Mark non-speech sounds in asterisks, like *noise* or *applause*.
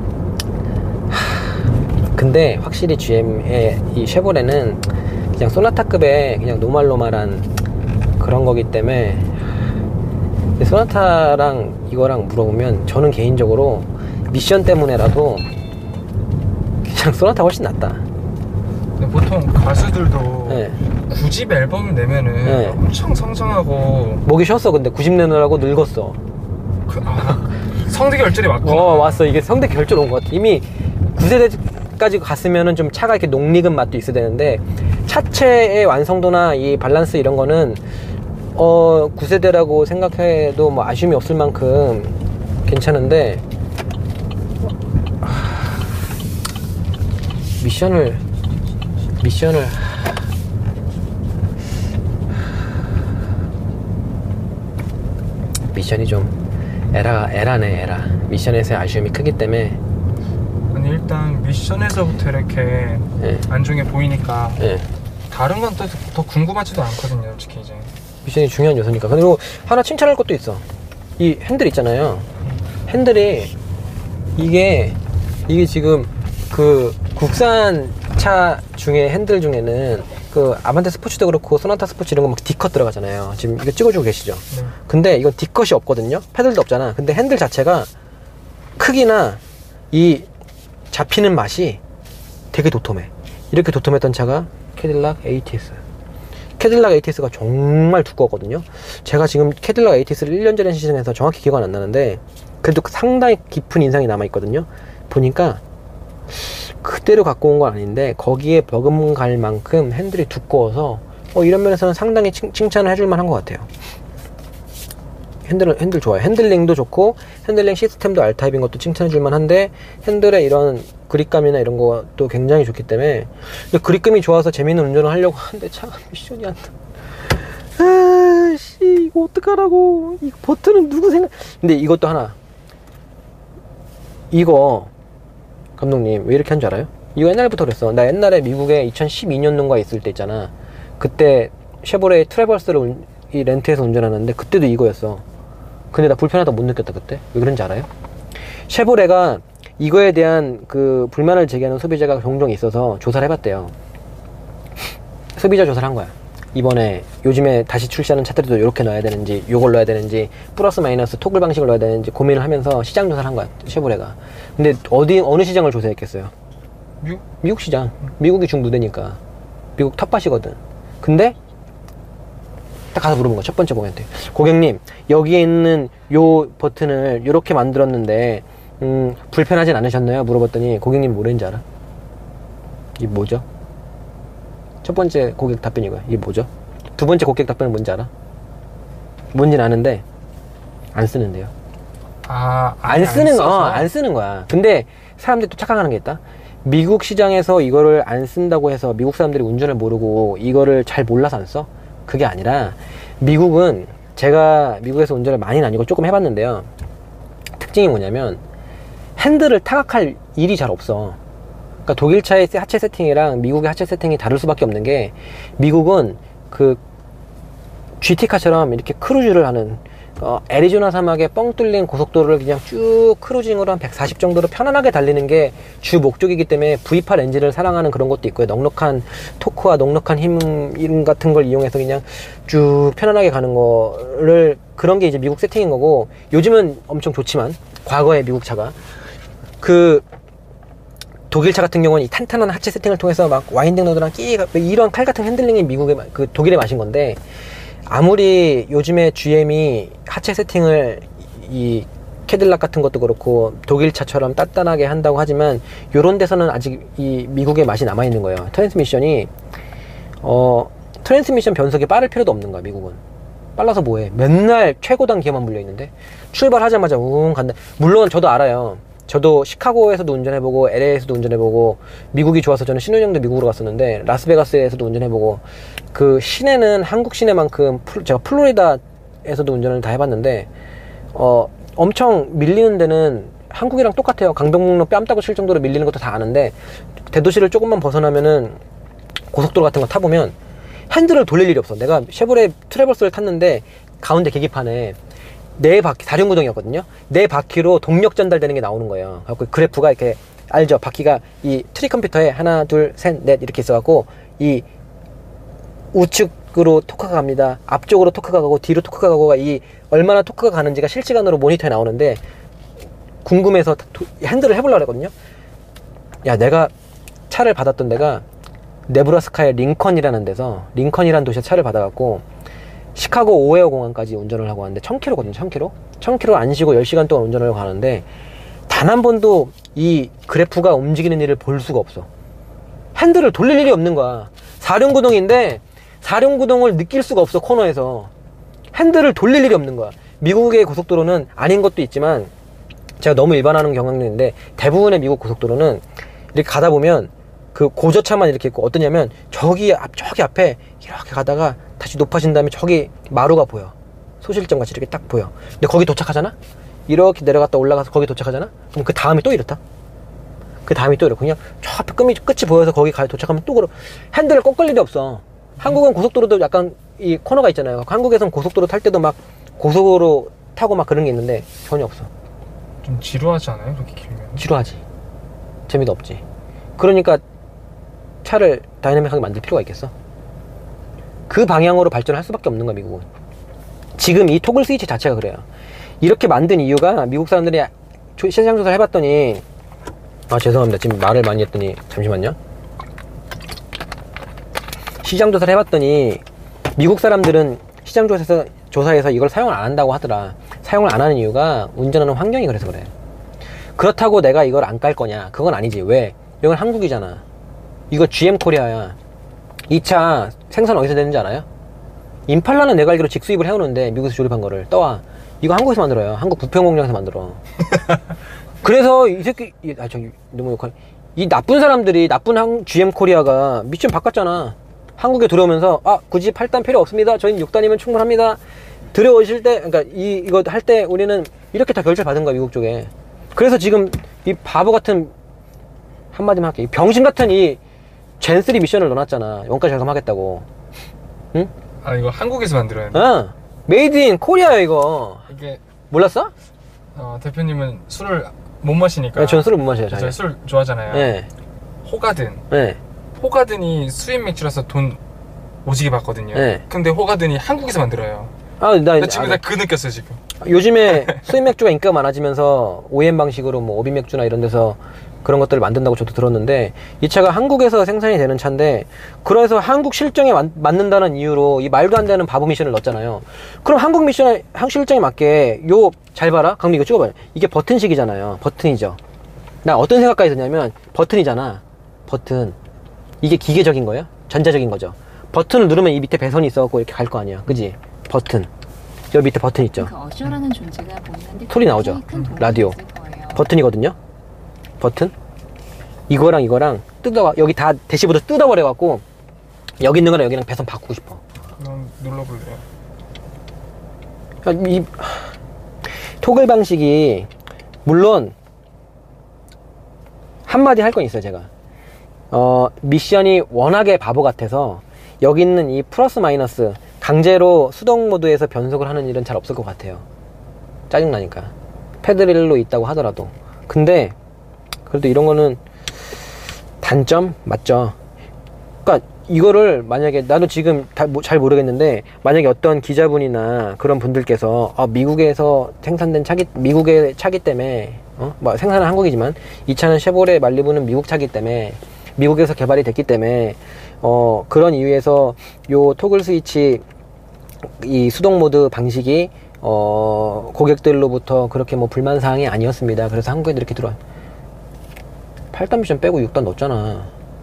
근데 확실히 GM의 이 쉐보레는 그냥 소나타급의 그냥 노말노말한 그런 거기 때문에 소나타랑 이거랑 물어보면 저는 개인적으로 미션 때문에라도 그냥 소나타 훨씬 낫다. 근데 보통 가수들도 네. 9집 앨범을 내면은 네. 엄청 성장하고 목이 쉬었어 근데 90 내느라고 늙었어. 그, 아, 성대 결절이 왔구나. 어 왔어 이게 성대 결절 온 것 같아. 이미 9세대까지 갔으면은 좀 차가 이렇게 녹익은 맛도 있어야 되는데 차체의 완성도나 이 밸런스 이런 거는 어 9세대라고 생각해도 뭐 아쉬움이 없을 만큼 괜찮은데 미션을 미션을 미션이 좀 에라 에라네 에라 미션에서의 아쉬움이 크기 때문에 아니 일단 미션에서부터 이렇게 예, 안중에 보이니까 예. 다른 건 또 더 궁금하지도 않거든요, 솔직히 이제. 미션이 중요한 요소니까. 그리고 하나 칭찬할 것도 있어. 이 핸들 있잖아요. 핸들이 이게 이게 지금 그 국산 차 중에 핸들 중에는 그 아반떼 스포츠도 그렇고 소나타 스포츠 이런 거 막 D컷 들어가잖아요. 지금 이거 찍어주고 계시죠? 네. 근데 이건 D컷이 없거든요. 패들도 없잖아. 근데 핸들 자체가 크기나 이 잡히는 맛이 되게 도톰해. 이렇게 도톰했던 차가 캐딜락 ATS. 캐딜락 ATS가 정말 두꺼웠거든요. 제가 지금 캐딜락 ATS를 1년 전에 시즌해서 정확히 기억은 안 나는데 그래도 상당히 깊은 인상이 남아 있거든요. 보니까 그대로 갖고 온 건 아닌데 거기에 버금갈 만큼 핸들이 두꺼워서 어, 이런 면에서는 상당히 칭, 칭찬을 해줄 만한 것 같아요. 핸들 핸들 좋아요. 핸들링도 좋고 핸들링 시스템도 R타입인 것도 칭찬해 줄 만한데 핸들의 이런 그립감이나 이런 것도 굉장히 좋기 때문에 그립감이 좋아서 재밌는 운전을 하려고 하는데 차가 미션이 안 돼. 아씨 이거 어떡하라고 이 버튼은 누구 생각 근데 이것도 하나 이거 감독님 왜 이렇게 한 줄 알아요? 이거 옛날부터 그랬어. 나 옛날에 미국에 2012년도인가 있을 때 있잖아. 그때 쉐보레 트래버스를 운- 이 렌트해서 운전하는데 그때도 이거였어. 근데 나 불편하다 못 느꼈다 그때? 왜 그런지 알아요? 쉐보레가 이거에 대한 그 불만을 제기하는 소비자가 종종 있어서 조사를 해봤대요. *laughs* 소비자 조사를 한 거야 이번에 요즘에 다시 출시하는 차들도 이렇게 넣어야 되는지 요걸 넣어야 되는지 플러스 마이너스 토글 방식을 넣어야 되는지 고민을 하면서 시장 조사를 한 거야 쉐보레가 근데 어디 어느 시장을 조사했겠어요 미국? 미국 시장 미국이 중무대니까 미국 텃밭이거든 근데 딱 가서 물어본 거야 첫 번째 고객한테 고객님 여기에 있는 요 버튼을 이렇게 만들었는데 음, 불편하진 않으셨나요? 물어봤더니 고객님 뭐랬는지 알아? 이게 뭐죠? 첫 번째 고객 답변 이거야 이게 뭐죠? 두 번째 고객 답변은 뭔지 알아? 뭔지는 아는데 안 쓰는데요. 아, 안 쓰는 거? 어, 안 쓰는 거야. 근데 사람들이 또 착각하는 게 있다. 미국 시장에서 이거를 안 쓴다고 해서 미국 사람들이 운전을 모르고 이거를 잘 몰라서 안 써? 그게 아니라 미국은 제가 미국에서 운전을 많이는 아니고 조금 해봤는데요. 특징이 뭐냐면 핸들을 타각할 일이 잘 없어. 그러니까 독일 차의 하체 세팅이랑 미국의 하체 세팅이 다를 수밖에 없는 게 미국은 그 GT카처럼 이렇게 크루즈를 하는 어, 애리조나 사막에 뻥 뚫린 고속도로를 그냥 쭉 크루징으로 한 140 정도로 편안하게 달리는 게 주 목적이기 때문에 V8 엔진을 사랑하는 그런 것도 있고요. 넉넉한 토크와 넉넉한 힘 같은 걸 이용해서 그냥 쭉 편안하게 가는 거를 그런 게 이제 미국 세팅인 거고 요즘은 엄청 좋지만 과거의 미국 차가 그 독일 차 같은 경우는 이 탄탄한 하체 세팅을 통해서 막 와인딩 로드랑 끼 이런 칼 같은 핸들링이 미국의 마- 그 독일의 맛인 건데 아무리 요즘에 GM이 하체 세팅을 이 캐딜락 같은 것도 그렇고 독일 차처럼 단단하게 한다고 하지만 요런 데서는 아직 이 미국의 맛이 남아 있는 거예요. 트랜스미션이 어 트랜스미션 변속이 빠를 필요도 없는 거야 미국은. 빨라서 뭐해? 맨날 최고단 기어만 물려 있는데 출발하자마자 웅 간다. 물론 저도 알아요. 저도 시카고에서도 운전해보고 LA에서도 운전해보고 미국이 좋아서 저는 신혼여행도 미국으로 갔었는데 라스베가스에서도 운전해보고 그 시내는 한국 시내만큼 플- 제가 플로리다에서도 운전을 다 해봤는데 어 엄청 밀리는 데는 한국이랑 똑같아요. 강변북로 뺨 따고 칠 정도로 밀리는 것도 다 아는데 대도시를 조금만 벗어나면은 고속도로 같은 거 타보면 핸들을 돌릴 일이 없어. 내가 쉐보레 트래버스를 탔는데 가운데 계기판에 네 바퀴 다륜구동이었거든요. 네 바퀴로 동력 전달되는 게 나오는 거예요. 그래서 그래프가 이렇게 알죠? 바퀴가 이 트리 컴퓨터에 하나, 둘, 셋, 넷 이렇게 있어 갖고 이 우측으로 토크가 갑니다. 앞쪽으로 토크가 가고 뒤로 토크가 가고가 이 얼마나 토크가 가는지가 실시간으로 모니터에 나오는데 궁금해서 도- 핸들을 해보려고 했거든요. 야, 내가 차를 받았던 데가 네브라스카의 링컨이라는 데서 링컨이라는 도시에 차를 받아갖고 시카고 오헤어 공항까지 운전을 하고 왔는데 1000km거든요. 1000km. 1000km 안 쉬고 10시간 동안 운전을 하고 가는데 단 한 번도 이 그래프가 움직이는 일을 볼 수가 없어. 핸들을 돌릴 일이 없는 거야. 사륜구동인데 사륜구동을 느낄 수가 없어 코너에서 핸들을 돌릴 일이 없는 거야. 미국의 고속도로는 아닌 것도 있지만 제가 너무 일반화하는 경향인데 대부분의 미국 고속도로는 이렇게 가다 보면 그 고저차만 이렇게 있고 어떠냐면 저기 앞 저기 앞에 이렇게 가다가 다시 높아진 다음에 저기 마루가 보여. 소실점 같이 이렇게 딱 보여. 근데 거기 도착하잖아? 이렇게 내려갔다 올라가서 거기 도착하잖아? 그럼 그 다음에 또 이렇다? 그 다음에 또 이렇고 그냥 저 앞에 끝이, 끝이 보여서 거기 가 도착하면 또 그러 핸들을 꺾을 일이 없어. 한국은 고속도로도 약간 이 코너가 있잖아요. 한국에선 고속도로 탈 때도 막 고속으로 타고 막 그런 게 있는데 전혀 없어. 좀 지루하지 않아요? 그렇게 길면? 지루하지. 재미도 없지. 그러니까 차를 다이나믹하게 만들 필요가 있겠어? 그 방향으로 발전할 수밖에 없는 거야, 미국은. 지금 이 토글 스위치 자체가 그래요. 이렇게 만든 이유가 미국 사람들이 조- 시장 조사를 해봤더니 아 죄송합니다. 지금 말을 많이 했더니 잠시만요. 시장 조사를 해봤더니 미국 사람들은 시장 조사에서 조사에서 이걸 사용을 안 한다고 하더라. 사용을 안 하는 이유가 운전하는 환경이 그래서 그래. 그렇다고 내가 이걸 안 깔 거냐? 그건 아니지. 왜? 이건 한국이잖아. 이거 GM 코리아야. 이 차 생산 어디서 되는지 알아요? 임팔라는 내가 알기로 직수입을 해오는데 미국에서 조립한 거를 떠와. 이거 한국에서 만들어요. 한국 부평 공장에서 만들어. *laughs* 그래서 이 새끼, 이- 아 저기 너무 욕할. 이 나쁜 사람들이 나쁜 한, GM 코리아가 미션 바꿨잖아. 한국에 들어오면서 아 굳이 8단 필요 없습니다. 저희는 6단이면 충분합니다. 들어오실 때, 그러니까 이 이거 할 때 우리는 이렇게 다 결제 받은 거야 미국 쪽에. 그래서 지금 이 바보 같은 한마디만 할게. 이 병신 같은 이 젠3 미션을 넣어놨잖아. 원가 절감하겠다고. 응? 아 이거 한국에서 만들어야 돼? 어. 메이드 인 코리아야 이거. 이게 몰랐어? 어, 대표님은 술을 못 마시니까 네, 저는 술을 못 마셔요. 자기. 술 좋아하잖아요 네. 호가든 네. 호가든이 수입 맥주라서 돈 오지게 받거든요 네. 근데 호가든이 한국에서 만들어요 아, 나, 나 지금 아, 나그 느꼈어요 지금 요즘에 *laughs* 수입 맥주가 인기가 많아지면서 OEM 방식으로 뭐 오비 맥주나 이런 데서 그런 것들을 만든다고 저도 들었는데 이 차가 한국에서 생산이 되는 차인데 그래서 한국 실정에 맞, 맞는다는 이유로 이 말도 안 되는 바보 미션을 넣었잖아요. 그럼 한국 미션 한국 실정에 맞게 요 잘 봐라. 강민 이거 찍어봐요. 이게 버튼식이잖아요. 버튼이죠. 나 어떤 생각까지 드냐면 버튼이잖아. 버튼. 이게 기계적인 거예요? 전자적인 거죠. 버튼을 누르면 이 밑에 배선이 있어갖고 이렇게 갈 거 아니야. 그지? 버튼. 여기 밑에 버튼 있죠 그 어셔라는 존재가 보이는데 소리 나오죠? 도움이 라디오. 버튼이거든요 버튼? 이거랑 이거랑 뜯어 여기 다 대시보드 뜯어버려 갖고 여기 있는 거랑 여기랑 배선 바꾸고 싶어. 그럼 눌러볼래요. 그러니까 이 토글 방식이 물론 한마디 할 건 있어요 제가. 어 미션이 워낙에 바보 같아서 여기 있는 이 플러스 마이너스 강제로 수동 모드에서 변속을 하는 일은 잘 없을 것 같아요. 짜증나니까. 패드릴로 있다고 하더라도. 근데 그래도 이런 거는 단점 맞죠 그러니까 이거를 만약에 나도 지금 다 뭐- 잘 모르겠는데 만약에 어떤 기자분이나 그런 분들께서 아, 미국에서 생산된 차기 미국의 차기 때문에 어? 뭐 생산은 한국이지만 이 차는 쉐보레 말리부는 미국 차기 때문에 미국에서 개발이 됐기 때문에 어 그런 이유에서 요 토글 스위치 이 수동 모드 방식이 어 고객들로부터 그렇게 뭐 불만 사항이 아니었습니다. 그래서 한국에 이렇게 들어와 8단 미션 빼고 6단 넣었잖아.